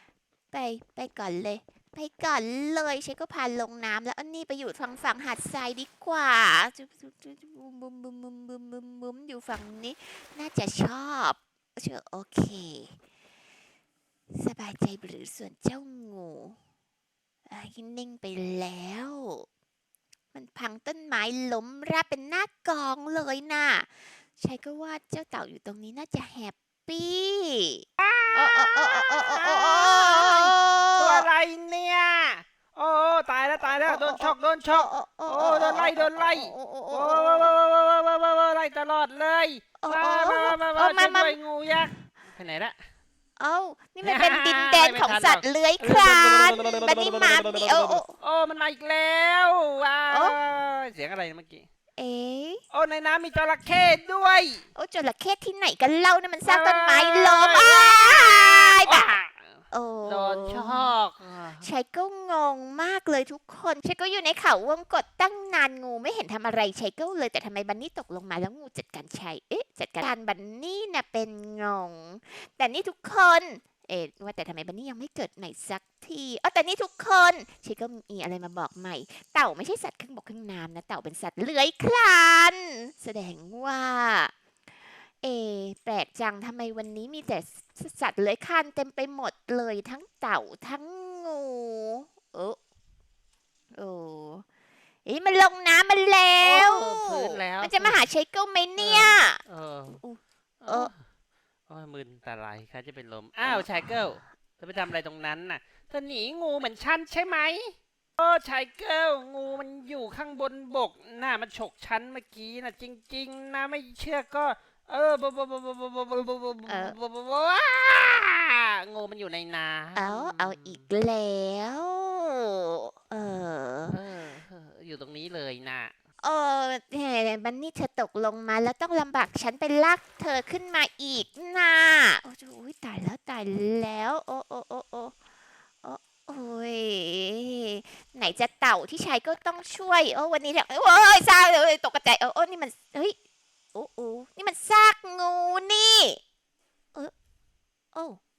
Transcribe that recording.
ไปไปก่อนเลย ไปก่อนเลยใช้ก็พาลงน้ำแล้วอันนี้ไปอยู่ฝั่งฝั่งหาดทรายดีกว่าจุ๊บจุ๊บจุ๊บจุ๊บบุมบุมบุมบุมบุมบุมอยู่ฝั่งนี้ น่าจะชอบเชื่อโอเค สบายใจหรือส่วนเจ้างูอะนิ่งไปแล้ว มันพังต้นไม้ล้มราบเป็นหน้ากองเลยน่ะใช่ก็ว่าเจ้าเต่าอยู่ตรงนี้น่าจะแฮปปี้โอ้โอ้โอ้โอ้โอ้โอ้โอ้ตัวอะไรเนี่ย โอ้ตายแล้วตายแล้วโดนช็อกโดนช็อกโอ้โดนไล่โดนไล่โอ้โอ้โอ้โอ้ว้าวว้าวว้าวว้าวว้าวว้าวไล่ตลอดเลยโอ้มาโอ้มามาโอ้มามาช่วยมาด้วยงูยักษ์ไปไหนละเอ้านี่มันเป็นดินแดนของสัตว์เลื้อยคลานบันนี่มามีโอ้โอ้โอ้มันมาอีกแล้วว้าโอ้วเสียงอะไรเมื่อกี้เอ๊ะโอ้ในน้ำมีจระเข้ด้วย โอ้จระเข้ที่ไหนกันเล่านะมันสร้างต้นไม้ล้มอ้ายบ้าว้า โอ้โดนช็อกชายก็งงมากเลยทุกคนชายก็อยู่ในเขาวงกฏตั้งนานงูไม่เห็นทำอะไรชายก็เลยแต่ทำไมบันนี่ตกลงมาแล้วงูจัดการชายเอ๊ะจัดการบันนี่น่ะเป็นงง แต่นี่ทุกคน เอ๊ะว่าแต่ทำไมบันนี่ยังไม่เกิดใหม่สักทีอ๋อแต่นี่ทุกคนชายก็มีอะไรมาบอกใหม่ เต่าไม่ใช่สัตว์ครึ่งบกครึ่งน้ำนะเต่าเป็นสัตว์เลื้อยคลาน แสดงว่า เอะแปลกจังทำไมวันนี้มีแต่สัตว์เลื้อยคลานเต็มไปหมดเลยทั้งเต่าทั้งงูโอ้โอ้เอ้ยมันลงน้ำมันแล้วโอ้พื้นแล้ว มันจะมาหาเชคเกิลไหมเนี่ย เอออุ๊ยเออโอ้ยมึนตาลายใครจะเป็นลม อ้าวชายเกิลเธอไปทำอะไรตรงนั้นน่ะเธอหนีงูเหมือนฉันใช่ไหมโอ้ชายเกิลงูมันอยู่ข้างบนบกน่ามันฉกฉันเมื่อกี้น่ะจริง ๆนะไม่เชื่อก็ เออบบบบบบงูมันอยู่ในน้ำเอาเอาอีกแล้ว เออ เออ อยู่ตรงนี้เลยนะ โอ้แหมบันนี่เธอตกลงมาแล้วต้องลำบากฉันไปลากเธอขึ้นมาอีกนะโอ้ยตายแล้วตายแล้ว โอ้โอ้โอ้โอ้โอ้ยไหนจะเต่าที่ใช้ก็ต้องช่วย โอ้วันนี้เนี่ยโอ้ยสร้างเลยตกกระจายโอ้นี่มัน เฮ้ย โอ้โอ้นี่มันซากงูนี่ เออโอ้